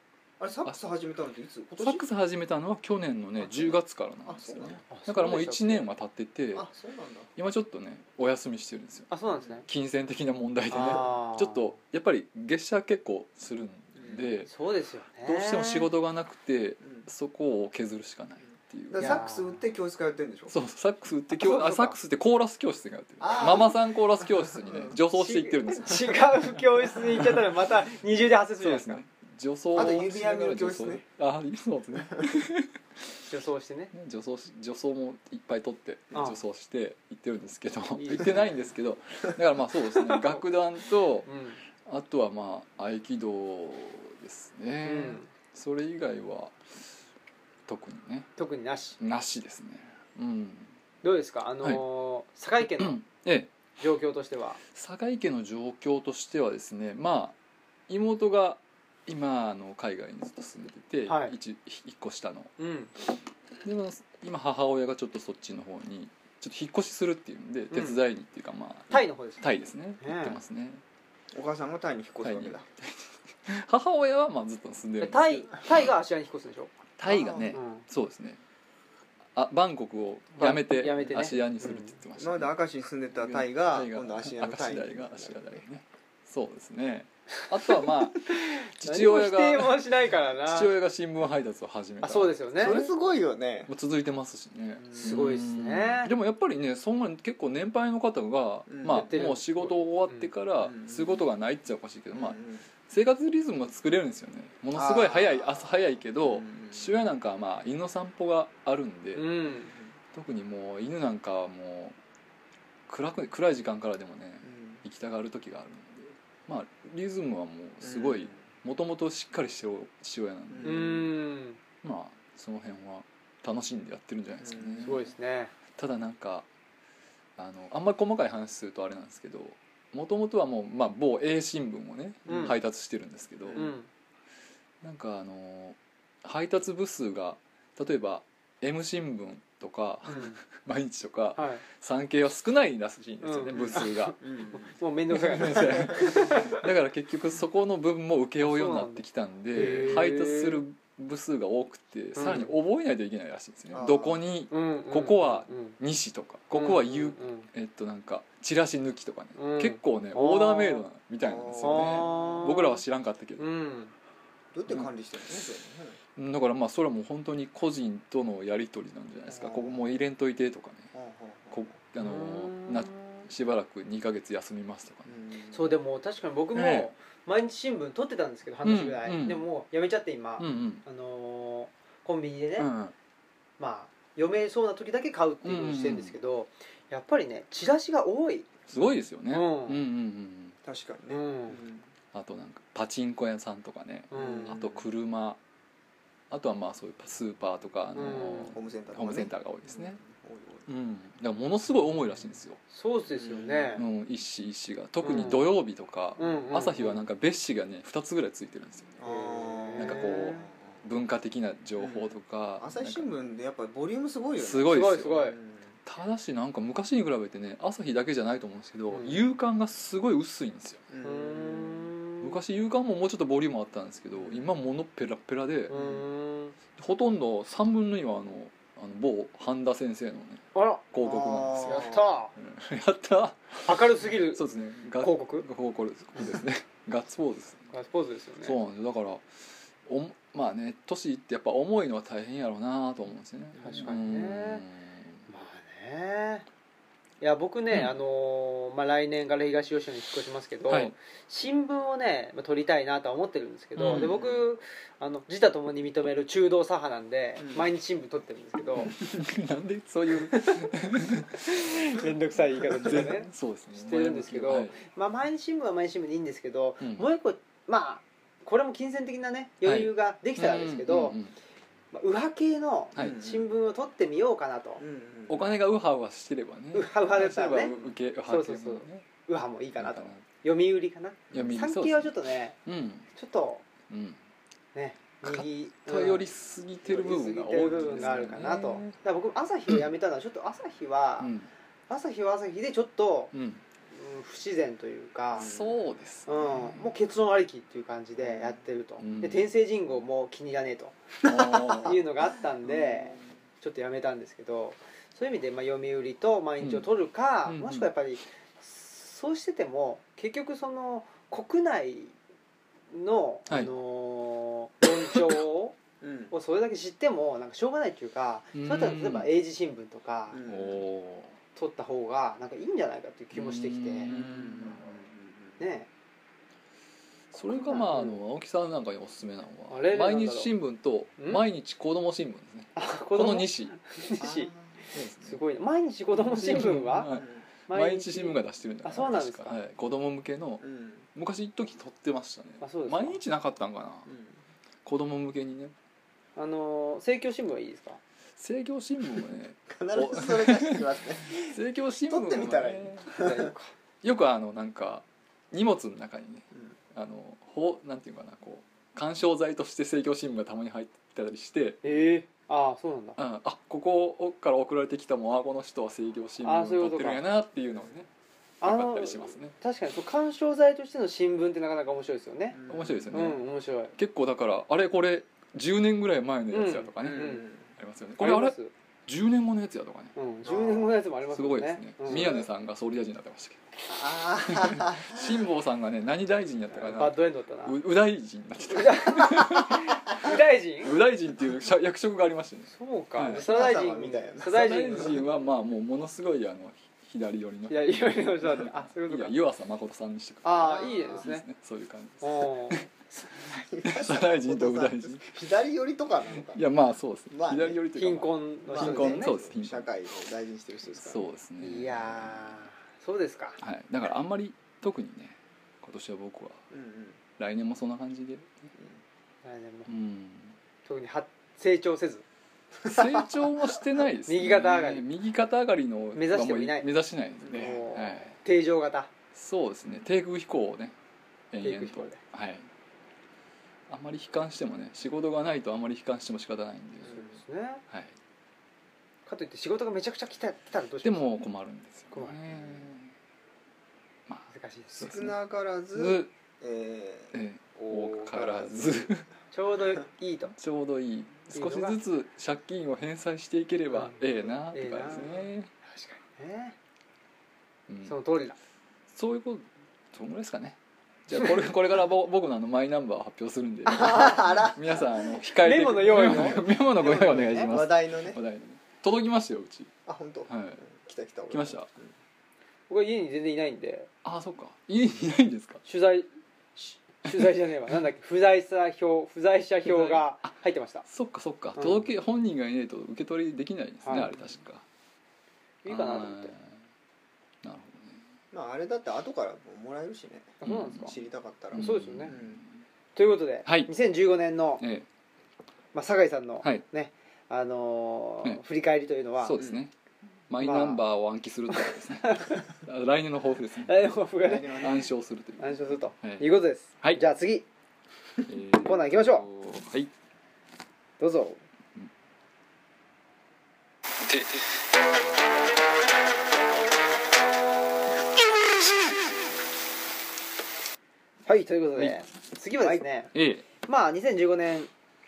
あれサックス始めたのっていつ今年サックス始めたのは去年のね10月からなんですよねだからもう1年は経っててあそうなんだ今ちょっとねお休みしてるんですよあそうなんですね金銭的な問題でねあーちょっとやっぱり月謝結構するんで、そうですよねどうしても仕事がなくてうんそこを削るしかないっていうだからサックス売って教室通ってるんでしょそうサックスって教あそうかあサックスってコーラス教室がやってるあーママさんコーラス教室にね女装していってるんですよ違う教室に行っちゃったらまた二重で発生すそうるでじすゃないねで女装あと指輪見る女教装室ねあそうですねすか女装してねね女装し女装もいっぱい取ってああ女装して行ってるんですけどいい行でっすねてないんですけどだからまあそうですね楽団とうんあとはまあ合気道ですうね、んそれ以外は特にね特になしなしですねうんどうですかあのー堺家のええ状況として は酒井家の状況としてはですねまあ妹が今あの海外にずっと住んでて、はい一引っ越したのうんでも今母親がちょっとそっちの方にちょっと引っ越しするっていうんで手伝いにっていうかまあ、タイの方ですねタイですねえ行ってますねお母さんがタイに引っ越すわけだ母親はまあずっと住んでるんですタけイどタイが芦屋に引っ越すんでしょタイがね、うんそうですねあバンコクをやめてやめてね芦屋にするって言ってました今ね、まで明石に住んでたタイがタイ今度芦屋の明タイ石に台が芦屋台ねそうですねあとはま あ父何親もが否定もしないからな父親が新聞配達を始めたあそうですすよねそれすごいよね続いてますしねすごいですねうんでもやっぱりねそんなに結構年配の方が、うんやまってあるもう仕事終わってからうんすることがないっちゃおかしいけど、まあうんうん生活リズムが作れるんですよねものすごい早いあー朝早いけど、うん父親なんかはまあ犬の散歩があるんで、うん特にもう犬なんかはもう暗く暗い時間からでもねうん行きたがる時があるんでまあリズムはもうすごいもともとしっかりしてる父親なんで、うんまあその辺は楽しんでやってるんじゃないですかね、うんすごいですねただなんかあのあんまり細かい話するとあれなんですけどもともとはもう、まあ、某 A 新聞をね、うん配達してるんですけど、 うんなんかあの配達部数が例えば M 新聞とか 毎日とかはい産経は少ないらしいんですよね、うん部数がうんもう面倒くさいからね だから結局そこの部分も請け負うようになってきたんでそうなんだへー配達する部数が多くてさらに覚えないといけないらしいんですね、うんどこにうんうんここはうん西とかここはうん有うんうんえっとなんかチラシ抜きとかね、うん結構ねあーオーダーメイドなみたいなんですよねあー僕らは知らんかったけど、うんどうやって管理してるのそれねだからまあそれはもう本当に個人とのやり取りなんじゃないですかあーここもう入れんといてとかねはあはあこあのうんなしばらく2ヶ月休みますとかねうんそうでも確かに僕えも毎日新聞撮ってたんですけど半年ぐらうんういんでももうやめちゃって今うんうんあのーコンビニでねうんうんまあ読めそうな時だけ買うっていうふうにしてるんですけどやっぱりねチラシが多いすごいですよね、ううんん、うんうんうん確かにうねんあとなんかパチンコ屋さんとかね、うんあと車あとはまあそういうスーパーとかあの、うんホームセンターとかねホームセンターが多いですね、多いうん、だからものすごい重いらしいんですよそうですよねう、ん、一子一子が特に土曜日とか、うんうんうん朝日はなんか別紙がね2つぐらいついてるんですよね多へいーなんかこう文化的な情報とか,、朝日新聞でやっぱボリュームすごいよねすごいですよすごいすごいうんただしなんか昔に比べてね朝日だけじゃないと思うんですけど、うん夕刊がすごい薄いんですよううんん昔夕刊ももうちょっとボリュームあったんですけど今ものペラペラで、うんほとんど3分の2はあのあの某半田先生のねあら広告なんですやよっやったた明るすぎるそうですねが広告広告ですねガッツポーズですガッツポーズですよねそうなんですよだからおまあね年いってやっぱ重いのは大変やろうなと思うんですよね確かにねうんまあねいや僕ね、うんあのーまあ、来年から東吉野に引っ越しますけど、はい新聞をね、まあ、取りたいなとは思ってるんですけど、うんで僕あの自他ともに認める中道左派なんで、うん毎日新聞取ってるんですけ どなんでそういう面倒くさい言い方でね、 そうですねしてるんですけどはい まあ、毎日新聞は毎日新聞でいいんですけど、うんもう一個まあこれも金銭的なね余裕ができたらですけど、うんうんうんまあ、右派系のはいうん新聞を取ってみようかなと、うんうんお金がウハウハしてればね ウハウハだったらねそうすればウケウハそう系そうそのうね右派もいいかなとなんか読売かな読売産そう経ではすちょっとねうんちょっとうんね右頼うりんすぎてる部分が大きい寄りすぎてる部ですよ分ねがあるかなと、だから僕朝日をやめたのはちょっと朝日は、うん朝日は朝日でちょっと、うんうん不自然というかそうですうん、もう結論ありきっていう感じでやってると、うんで天聖人号も気に入らねえとあいうのがあったんで、ちょっとやめたんですけどそういう意味でまあ読売と毎日を取るか、うんもしくはやっぱりそうしてても結局その国内の、はいあのー論調をうんをそれだけ知ってもなんかしょうがないっていうか、うんそういったら例えば英字新聞とかうーんお取った方がなんかいいんじゃないかっていう気もしてきて、うん ねーそれがまああの青木さんなんかにおすすめなのはあれなんだろ毎う日新聞とうん毎日子供新聞ですねあ子この供2紙西そうですねすごいね毎日子供新聞ははい毎日新聞が出してるんだあそうなんですか確はい、子供向けのうん昔一時撮ってましたねあそうですか毎日なかったんかな子供向けにねあのー政教新聞はいいですか政教新聞はね必ずそれ出してきますね政教新聞は、ね、撮ってみたらいよくあのなんか荷物の中にねうんあのほうなんていうかなこう緩衝材として政教新聞がたまに入ってたりして ええああそうなんだうん、あここから送られてきたもんあこの人は政教新聞あをそういうこと撮ってかるんやなっていうのをねあ分のかったりしますね確かにその鑑賞材としての新聞ってなかなか面白いですよね面白いですようね、ん面白い結構だからあれこれ10年ぐらい前のやつやとかね、うんありますよねこれありまれす10年後のやつやとかねうん10年後のやつもありますすごもんいねですね、うん宮根さんが総理大臣になってましたけどああ辛坊さんがね何大臣やったかなバッドエンドだったなう右大臣になってた副大臣右大臣っていう社役職がありましたねそうはかい佐大皆臣様みたいな佐大臣左大臣はまあもうものすごいあの左寄りのいやいろいろだったあそういうこいとやか湯浅誠さんにしてくああいいですれですねねそういう感じでおーす左大臣と右大臣左寄りとかなのかいやまあそうですね、まあね左寄りとい貧うかまあ困の人貧ですよ困ねそうです貧困社会を大事にしてる人ですからそうですねいやーそうですかはいだからあんまり特にね今年は僕はうんうん来年もそんな感じで来年もうん特には成長せず成長もしてないで す、右肩上がり右肩上がりの目指してもいない目指してないですねお、ーはい、定常型そうですね低空飛行をね延々低空と飛行ではいあまり悲観してもね仕事がないとあまり悲観しても仕方ないんで、そうですねはい、かといって仕事がめちゃくちゃ来た来たらどうしでようも困るんですよ、困るね、まあ難しいですそうです少ねなからずず、ええーー多から ずちょうどいいとちょうどいいいの少しがずつ借金を返済していければええなって感じですね、確かにねうんその通りだそういうことそんぐらいですかねじゃ あこれこれからぼ僕のあのマイナンバーを発表するんであら皆さんあの控えてメモの用意を メモのご用意お願いします話題のねお題届きましたようちあ本当はい来た来た来ました僕は家に全然いないんでああそっか家にいないんですか取材し取材じゃねえわなんだっけ不在者票不在者票が入ってましたそっかそっかうん届け、本人がいないと受け取りできないですね、はいあれ確かいいかなと思ってあーなるまああれだって後からもらえるしねあそうなんですか知りたかったらほどねそうですよねんということではい2015年のえまあ酒井さんのはいねあのーええ振り返りというのえはそうですね、マイナンバーを暗記するってことです ね、来年の抱負ですね来年の抱負がね 暗唱するという、安心するとはいいうことですはいじゃあ次えー コーナー行きましょはいどうぞではいということで、はい次はですね、ええまあ2015年、